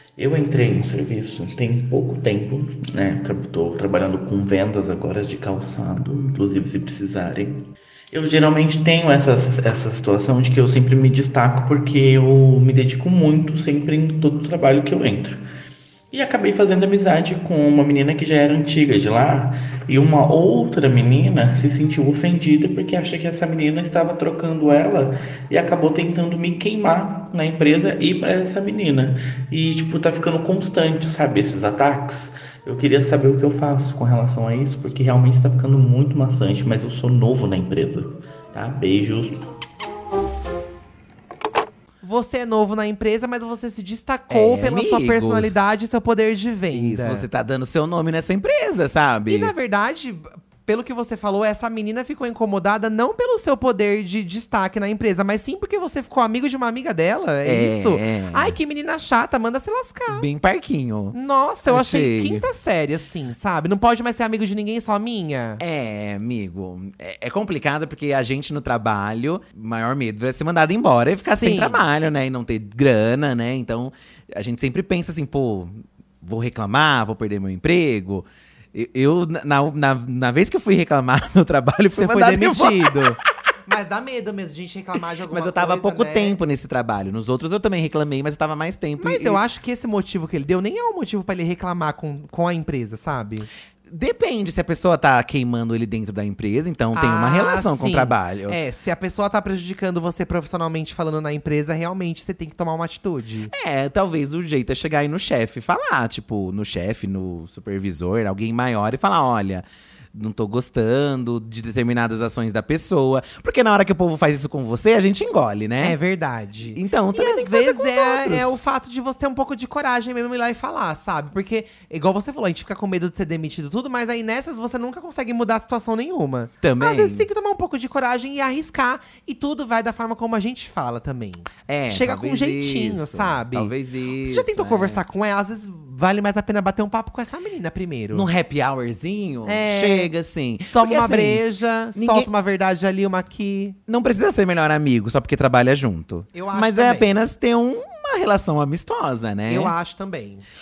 eu entrei no serviço tem pouco tempo, né? Estou trabalhando com vendas agora de calçado, inclusive se precisarem. Eu geralmente tenho essa, essa situação de que eu sempre me destaco porque eu me dedico muito sempre em todo o trabalho que eu entro. E acabei fazendo amizade com uma menina que já era antiga de lá, e uma outra menina se sentiu ofendida porque acha que essa menina estava trocando ela e acabou tentando me queimar na empresa e para essa menina. E tipo, tá ficando constante, sabe, esses ataques. Eu queria saber o que eu faço com relação a isso, porque realmente tá ficando muito maçante, mas eu sou novo na empresa, tá? Beijos. Você é novo na empresa, mas você se destacou É, pela sua amigo. personalidade e seu poder de venda. Isso, você tá dando seu nome nessa empresa, sabe? E na verdade, pelo que você falou, essa menina ficou incomodada não pelo seu poder de destaque na empresa, mas sim porque você ficou amigo de uma amiga dela. É, É. isso. Ai, que menina chata, manda se lascar. Bem parquinho. Nossa, eu achei, Achei. quinta série, assim, sabe? Não pode mais ser amigo de ninguém, só minha. É, amigo. É, é complicado porque a gente no trabalho, o maior medo é ser mandado embora e ficar sem Sim. trabalho, né? E não ter grana, né? Então a gente sempre pensa assim, pô, vou reclamar, vou perder meu emprego. Eu- Eu, na, na, na vez que eu fui reclamar meu trabalho, Você fui foi mandado embora. demitido. mas dá medo mesmo de gente reclamar de alguma coisa. Mas eu tava há pouco né? tempo nesse trabalho. Nos outros eu também reclamei, mas eu tava mais tempo. Mas E- eu acho que esse motivo que ele deu nem é um motivo pra ele reclamar com, com a empresa, sabe? Depende se a pessoa tá queimando ele dentro da empresa, então tem uma Ah, relação com o sim. trabalho. É, se a pessoa tá prejudicando você profissionalmente falando na empresa, realmente você tem que tomar uma atitude. É, talvez o jeito é chegar aí no chefe e falar, tipo, no chefe, no supervisor, alguém maior e falar: olha, não tô gostando de determinadas ações da pessoa. Porque na hora que o povo faz isso com você, a gente engole, É, né? verdade. Então E também tem às que fazer vezes com os é, outros. é o fato de você ter um pouco de coragem mesmo ir lá e falar, sabe? Porque, igual você falou, a gente fica com medo de ser demitido e tudo, mas aí nessas você nunca consegue mudar a situação nenhuma. Também. Às vezes tem que tomar um pouco de coragem e arriscar, e tudo vai da forma como a gente fala também. É, Chega com um talvez jeitinho, isso, sabe? Talvez isso. Você já tentou é. conversar com ela, às vezes vale mais a pena bater um papo com essa menina primeiro. Num happy hourzinho? É. Chega assim. Toma é. Porque, uma assim, breja, ninguém- solta uma verdade ali, uma aqui. Não precisa ser melhor amigo só porque trabalha junto. Eu acho Mas é também. apenas ter um- uma relação amistosa, né? Eu acho também.